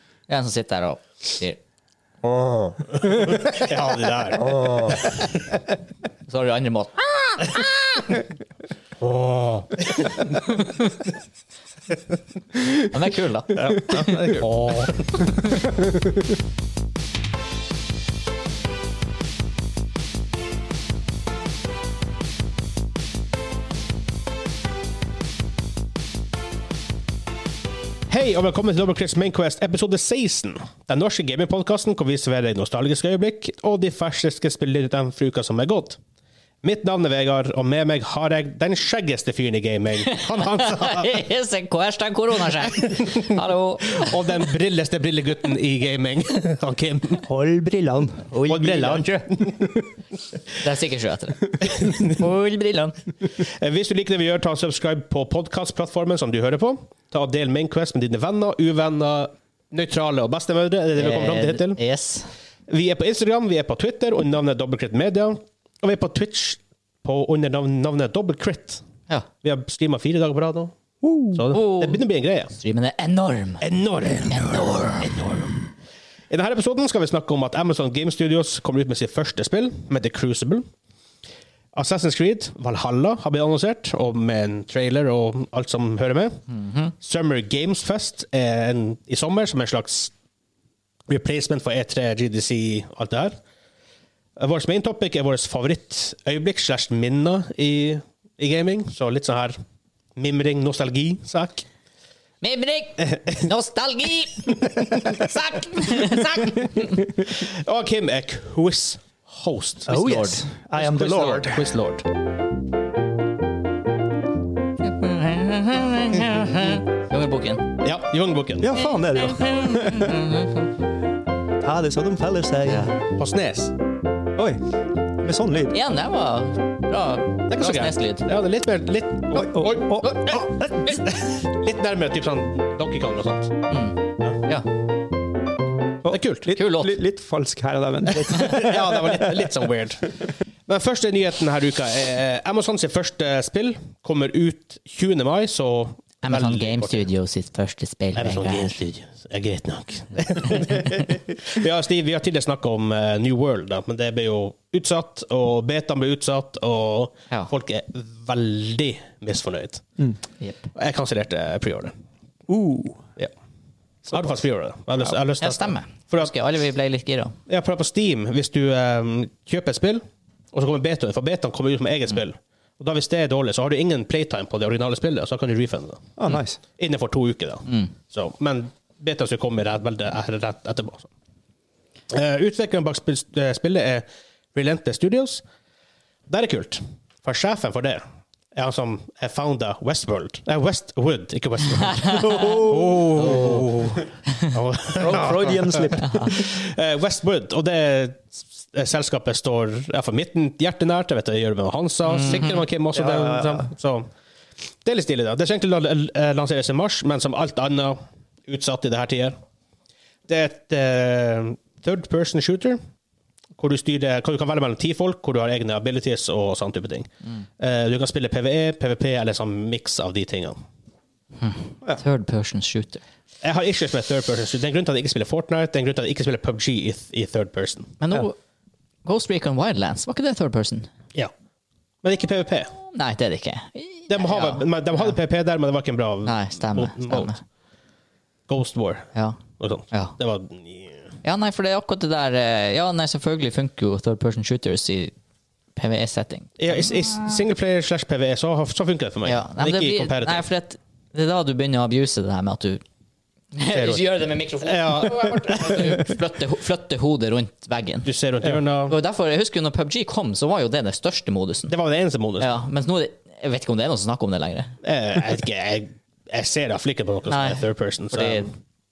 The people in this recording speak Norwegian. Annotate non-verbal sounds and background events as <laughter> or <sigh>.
er en som sitter der og sier Ja, de der. Så har du andre måten. Den er kul, da. <laughs> Ja, ja, det er kult. Hei og velkommen til Dobbeltklikks Mainquest episode 16. Den norske gamingpodkasten hvor vi serverer nostalgiske øyeblikk og de ferskeste spillerne fra uka som er gått. Mitt navn er Vegard, og med meg har jeg den skjeggeste fyren i gaming. Han Hansa. <laughs> Se, Hashtag koronasjekk! Hallo. Og den brilleste brillegutten i gaming, <laughs> han Kim. Hold brillene. Hold brillene. <laughs> Det er sikkert sjø etter det. Hold brillene. Eh, Hvis du liker det vi gjør, ta og subscribe på podkastplattformen som du hører på. Ta og Del Mainquest med dine venner, uvenner, nøytrale og bestemødre. Er det det vi har kommet fram til hittil? Yes. Vi er på Instagram, vi er på Twitter under navnet Dobbeltkritt Media. Og vi er på Twitch på under navn- navnet Dobbeltkritt. Ja. Vi har streama fire dager på rad nå. Så det begynner å bli en greie. Streamen er enorm. Enorm. Enorm. I denne episoden skal vi snakke om at Amazon Game Studios kommer ut med sitt første spill, som heter Crucible. Assassin's Creed, Valhalla, har blitt annonsert, og med en trailer og alt som hører med. Summer Games Fest er en, i sommer, som er en slags replacement for E E3, GDC, alt det her. Vårt main topic er vårt favorittøyeblikk slash minner i, i gaming, så litt sånn her mimring, nostalgi-sak. Mimring! Nostalgi! Sakk! Sakk! Og Kim er quiz-host. Oh, yes. I am the lord. Quiz lord. Kongebukken. Ja, Youngbukken. Ja, faen, det er det jo. Ja, det er så de feller seg. På Snes. Oi. Med sånn lyd. Igjen, det var bra. Det er ikke så gærent. Sneslyd. Ja, det er litt mer litt, Oi, oi, oi, oi. litt nærmere typ sånn Donkey Kong og sånt. Ja. Det er kult. Litt, Kul låt. litt, litt falsk her og <laughs> der, men litt. ja, det var litt, litt sånn weird. Men første nyheten denne uka er Amazon sitt første spill kommer ut 20. mai, så Amazon veldig Game kort. Studio sitt første spill. Amazon Vegard. Game Studios er greit nok. <laughs> vi, har, Stig, vi har tidligere snakka om eh, New World, da, men det ble jo utsatt. Og betaen ble utsatt, og Ja. Mm. folk er veldig misfornøyd. Jep. Jeg kansellerte preorder. Uh. Ja. Jeg hadde faktisk preorder. Jeg har lyst- jeg har lyst til Ja, å- stemmer. For at, Husker alle vi ble litt gira. ja, for at på Steam, hvis du eh, kjøper et spill, og så kommer betaen, for betaen kommer ut med Mm. eget spill, og da hvis det er dårlig, så har du ingen playtime på det originale spillet, så da kan du refunde det. Ah, nice. Innenfor to uker, da. Så, men beta som kommer rett, veldig, rett etterpå. Så. Eh, utviklingen bak spill, eh, spillet er Relente Studios. Der er kult. For sjefen for det er han som er founder Westworld. Nei, Westwood, ikke Westworld. oh. Freudian slip. Eh, Westwood, og det s- eh, selskapet står ja, for midten hjertenært. Jeg vet det gjør det med Hansa, sikkert med Kim også. Mhm. Ja, ja, ja. Det, liksom, så. det er litt stilig, da. Det skal egentlig la- eh, lanseres i mars, men som alt annet utsatt i det her tider. Det er et eh, third person shooter, hvor du, styrer, hvor du kan velge mellom ti folk, hvor du har egne abilities og sånn type ting. Mm. Eh, du kan spille PVE, PVP eller sånn miks av de tingene. Third person shooter. Jeg har issues med third person. Så det er en grunn til at jeg ikke spiller Fortnite, det er en grunn til at jeg ikke spiller PubG i, i third person. Men nå Ghost Recon Wildlands, var ikke det third person? Ja. Men ikke PVP. Nei, det er det ikke. De, har, Ja. men de hadde PVP der, men det var ikke en bra Nei, stemmer. mot- stemmer. mot. Ghost War Ja. og sånt. Ja. Det var ja, nei, for det er akkurat det der eh, Ja, nei, selvfølgelig funker jo third person shooters i PVE-setting. ja, I, i singleplayer slash PVE så, har- så funker det for meg. Ja, nei, men men ikke det, i blir, comparative. nei, for det, det er da du begynner å abuse det her med at du rundt. Gjør det med mikrofonen. Ja. Du flytter, ho- flytter hodet rundt veggen. Du ser rundt hjørnet. Og derfor, jeg husker jo når PubG kom, så var jo det den største modusen. Det var den eneste modusen. Ja, mens nå er det, Jeg vet ikke om det er noen som snakker om det lenger. Eh, Jeg, vet ikke, jeg, jeg ser da flikker på noe som Nei, er third person. Så, Fordi,